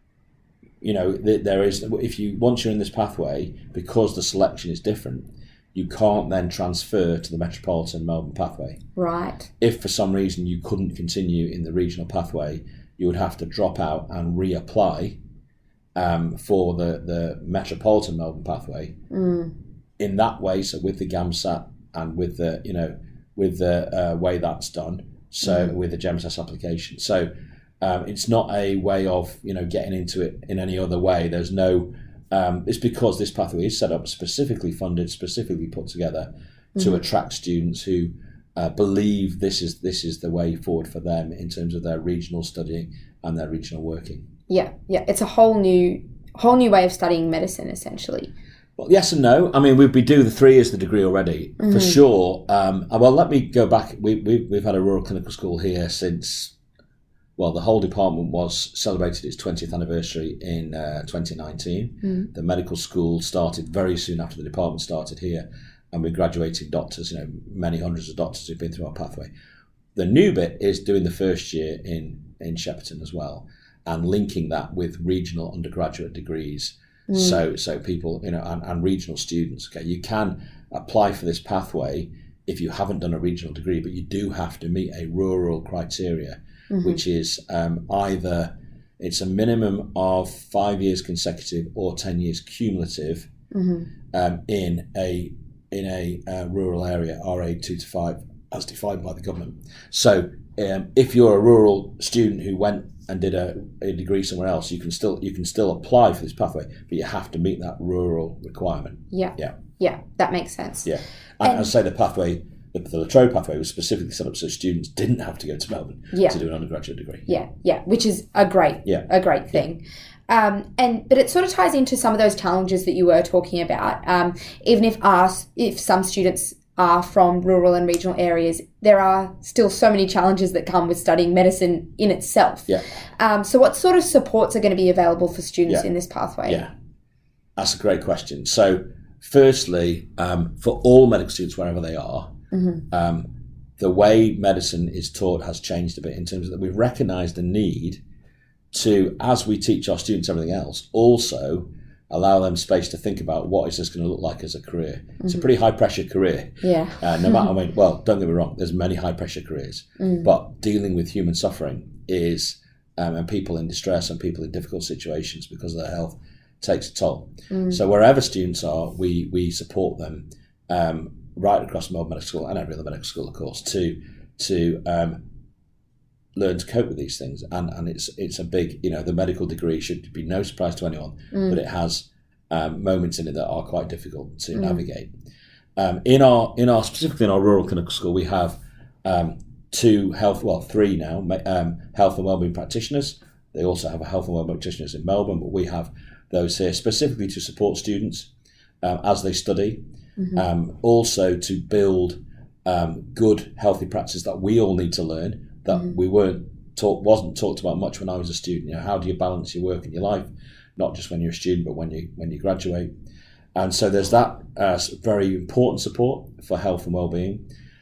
you know th- there is if you once you're in this pathway because the selection is different you can't then transfer to the metropolitan melbourne pathway Right. if for some reason you couldn't continue in the regional pathway you would have to drop out and reapply um, for the, the metropolitan melbourne pathway in that way so with the gamsat and with the you know with the uh, way that's done so with the GEMSAS application so um, it's not a way of you know getting into it in any other way. There's no. Um, it's because this pathway is set up specifically funded, specifically put together to attract students who uh, believe this is this is the way forward for them in terms of their regional studying and their regional working. Yeah, yeah. It's a whole new whole new way of studying medicine essentially. Well, yes and no. I mean, we, we do the three years of the degree already for sure. Um, well, let me go back. We, we, we've had a rural clinical school here since, well, the whole department was celebrated its 20th anniversary in uh, 2019. The medical school started very soon after the department started here. and we're graduating doctors. You know, many hundreds of doctors who've been through our pathway. The new bit is doing the first year in in Shepparton as well, and linking that with regional undergraduate degrees. So so people you know and, and regional students. Okay, you can apply for this pathway if you haven't done a regional degree, but you do have to meet a rural criteria, which is um, either it's a minimum of five years consecutive or ten years cumulative um, in a in a uh, rural area, RA two to five, as defined by the government. So um, if you're a rural student who went and did a, a degree somewhere else, you can still you can still apply for this pathway, but you have to meet that rural requirement. Yeah. Yeah. Yeah, that makes sense. Yeah, and, And- and say the pathway, the, the La Trobe pathway was specifically set up so students didn't have to go to Melbourne Yeah. to do an undergraduate degree. Yeah, yeah, which is a great, Yeah. a great thing. Um, and but it sort of ties into some of those challenges that you were talking about. Um, even if asked, if some students are from rural and regional areas, there are still so many challenges that come with studying medicine in itself. Yeah. Um, so, what sort of supports are going to be available for students Yeah. in this pathway? Yeah, that's a great question. So, firstly, um, for all medical students, wherever they are, um, the way medicine is taught has changed a bit in terms of that we've recognised the need to, as we teach our students everything else, also allow them space to think about what is this going to look like as a career. It's a pretty high pressure career. Yeah. Uh, no matter, I mean, well, don't get me wrong. There's many high pressure careers, but dealing with human suffering is, um, and people in distress and people in difficult situations because of their health takes a toll. So wherever students are, we we support them um, right across Melbourne Medical School and every other medical school, of course, to to um, learn to cope with these things. And and it's it's a big, you know, the medical degree should be no surprise to anyone, but it has um, moments in it that are quite difficult to navigate. Um, in our in our specifically in our rural clinical school, we have um, two health, well, three now, um, health and wellbeing practitioners. They also have a health and wellbeing practitioners in Melbourne, but we have those here specifically to support students um, as they study, um, also to build um, good, healthy practices that we all need to learn that we weren't taught, wasn't talked about much when I was a student. You know, how do you balance your work and your life, not just when you're a student, but when you when you graduate. And so there's that uh, very important support for health and well-being.